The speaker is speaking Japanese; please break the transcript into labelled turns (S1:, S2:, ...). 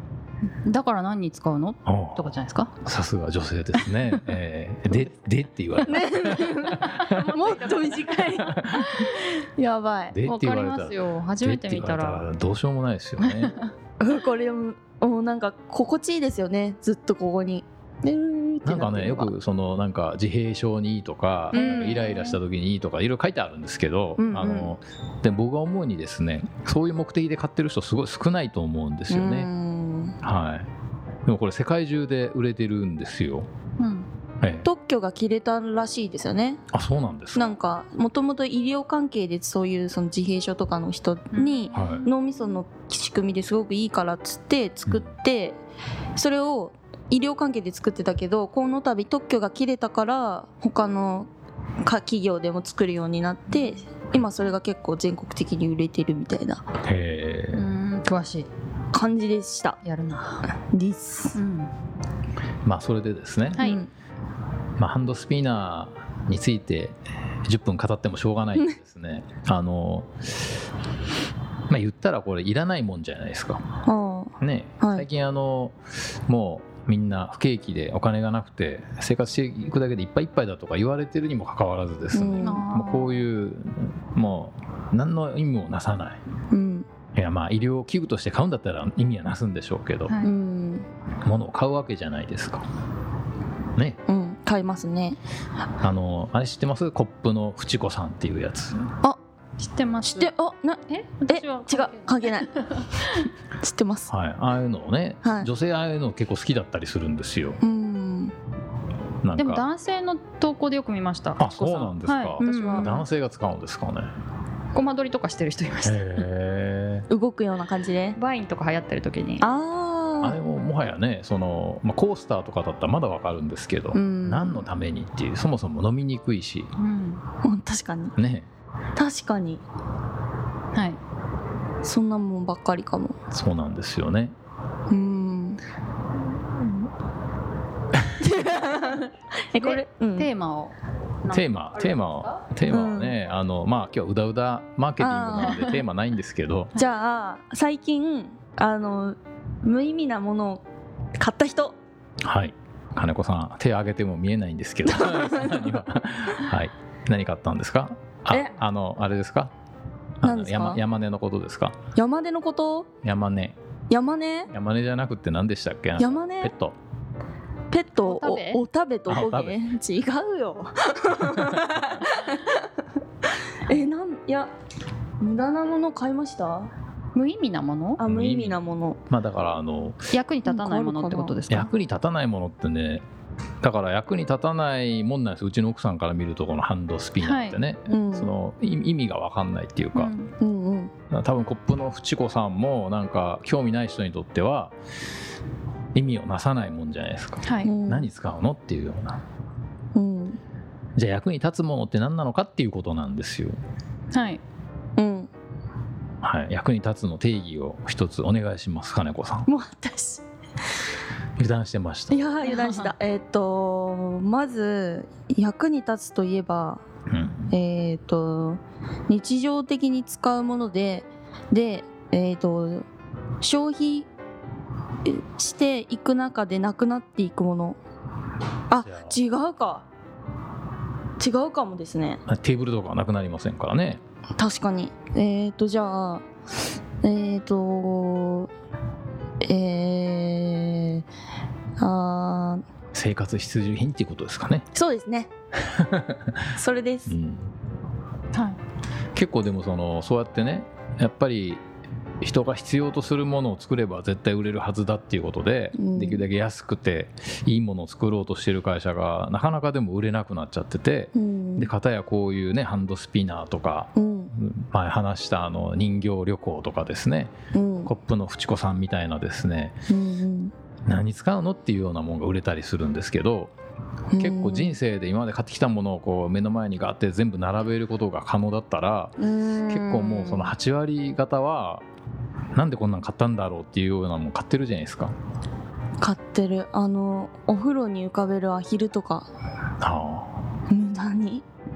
S1: だから何に使うの
S2: おう
S1: とかじゃないですか
S2: さすが女性ですね。えーで、でって言われ た。
S3: もっと短い やばい
S2: でって
S1: わ
S2: 言
S1: か
S2: わ
S1: り
S2: れた
S1: ま
S2: ら。
S1: すよ初
S2: で
S1: め
S2: ってて
S1: 見
S2: 言
S1: た
S2: われた
S1: ら
S2: らどうしようもないです よね。
S3: うん これもうなんか心地いいですよねずっとここにでーって
S2: なんか
S3: って
S2: ね
S3: る
S2: よ
S3: のが
S2: くそのなんか自閉症にいいとか,、
S1: うん
S2: イライラした時にいいとかいろいろ書いてあるんですけど、
S3: うんうん
S2: あので僕が思うにですねそういう目的で買ってる人すごい少ないと思うんですよ
S3: うー
S2: ね。
S3: ん
S2: はい。でもこれ世界中で売れてるんですよ。
S1: うん
S2: ええ
S3: 特許が切れたらしいですよね
S2: あそうなんですか。
S3: なんかもともと医療関係でそういうその自閉症とかの人に
S2: は。
S3: 脳みその仕組みですごくいいからっつって作ってそれを医療関係で作ってたけどこの度特許が切れたから他のか企業でも作るようになって今それが結構全国的に売れてるみたいない
S2: へ
S1: う
S2: え。
S1: ん詳し
S3: 感じでした
S1: いやるな、
S3: です
S1: うん、
S2: まあそれでですね。
S1: はい、
S3: うん
S2: まあ、ハンドスピナーについて10分語ってもしょうがないんでですねあの、まあ、言ったらこれいらないもんじゃないですか、
S3: あ
S2: ね
S3: はい
S2: 最近あのもうみんな不景気でお金がなくて生活していくだけでいっぱいいっぱいだとか言われてるにもかかわらずですね、
S3: うん
S2: もうこう
S1: いう
S2: いうもう何の意味もなさない。
S3: あうん
S2: いやまあ医療器具として買うんだったら意味はなすんでしょうけど、
S1: は
S3: う
S1: い
S3: ん
S2: 物を買うわけじゃないですか。ね、
S3: うん買いますね
S2: あのあれ知ってますコップのフチコさんっていうやつ。
S1: 知ってます
S3: 知ってあな
S1: え
S3: え
S1: 私
S3: 違う
S1: は関係ない
S3: 関係ない知ってます
S2: はい、ああいうのをね、
S3: はい
S2: 女性ああいうの結構好きだったりするんですよ。
S3: うん
S2: なん
S1: でも
S2: か
S1: 男性の投稿でよく見ました
S2: あそうなんですか
S1: はい、私
S3: うん
S1: は
S2: 男性が使うんですかね。
S1: コマ撮りとかしてる人いました
S2: へえ。
S3: 動くような感じで
S1: バインとか流行ってる時に
S2: あ
S3: あ
S2: れももはやねその、まあ、コースターとかだったらまだわかるんですけど、
S3: あうん
S2: 何のためにっていうそもそも飲みにくいし
S1: うん
S3: うん確かに
S2: ね
S3: 確かに
S1: はい
S3: そんなもんばっかりかも
S2: そうなんですよね。
S3: うん えこれ、うん、
S1: テーマを
S2: テーマテーマはテーマはね、あのまあ今日うだうだマーケティングなのでテーマないんですけど
S3: じゃあ最近あの無意味なものを買った 人
S2: はい金子さん手挙げても見えないんですけど そんなにははい何買ったんですかあ
S3: え
S2: あのあれですかあの
S3: 何ですか
S2: 山山根のことですか
S3: 山根のこと
S2: 山根
S3: 山根
S2: 山根じゃなくて何でしたっけなんか
S3: 山
S2: ペ
S3: 根
S2: ット
S3: ペット
S1: お食
S3: お
S1: べ
S3: お食べと
S2: あ
S3: ボ
S2: お食
S3: ゲ
S2: べ
S3: 違うよ えなんいや無駄なもの買いました
S1: 無意味なもの
S3: あ無意味なもの
S2: まあだからあの
S1: 役に立たないものってことですか
S2: 役に立たないものってねだから役に立たないもんなんですうちの奥さんから見るとこのハンドスピナーってね、
S3: うん
S2: そのい意味が分かんないっていうか、
S1: うん
S3: うんうん
S2: 多分コップのフチ子さんもなんか興味ない人にとっては意味をなさないもんじゃないですか、
S1: は
S3: う
S1: い、
S3: ん
S2: 何使うのっていうような
S3: うん
S2: じゃあ役に立つものって何なのかっていうことなんですよ、
S1: はい、
S3: うん
S2: はい、役に立つの定義を一つお願いします金子さん
S3: もう私
S2: 油断してました
S3: いやー油断した えーっとまず役に立つといえば
S2: うん
S3: えーっと日常的に使うものででえーっと消費えしていく中でなくなっていくものあ
S2: じゃあ
S3: 違うか違うかもですね
S2: テーブルとかはなくなりませんからね
S3: 確かにえーっとじゃあえーっとえー、あー
S2: 生活必需品っていうことですかね、
S3: そうです ねそれです
S2: うん、
S1: はい、
S2: 結構でもそのそうやってねやっぱり人が必要とするものを作れば絶対売れるはずだっていうことで、
S3: うん
S2: できるだけ安くていいものを作ろうとしてる会社がなかなかでも売れなくなっちゃってて、
S3: うん
S2: で片やこういうねハンドスピナーとか
S3: うん
S2: 前話したあの人形旅行とかですね
S3: うん
S2: コップのフチ子さんみたいなですね
S3: うん
S2: 何使うのっていうようなものが売れたりするんですけど
S3: うん
S2: 結構人生で今まで買ってきたものをこう目の前にガーって全部並べることが可能だったら
S3: うん
S2: 結構もうその8割方はなんでこんなん買ったんだろうっていうようなもん買ってるじゃないですか。
S3: 買ってるあのお風呂に浮かべるアヒルとか
S2: あ
S3: 無駄に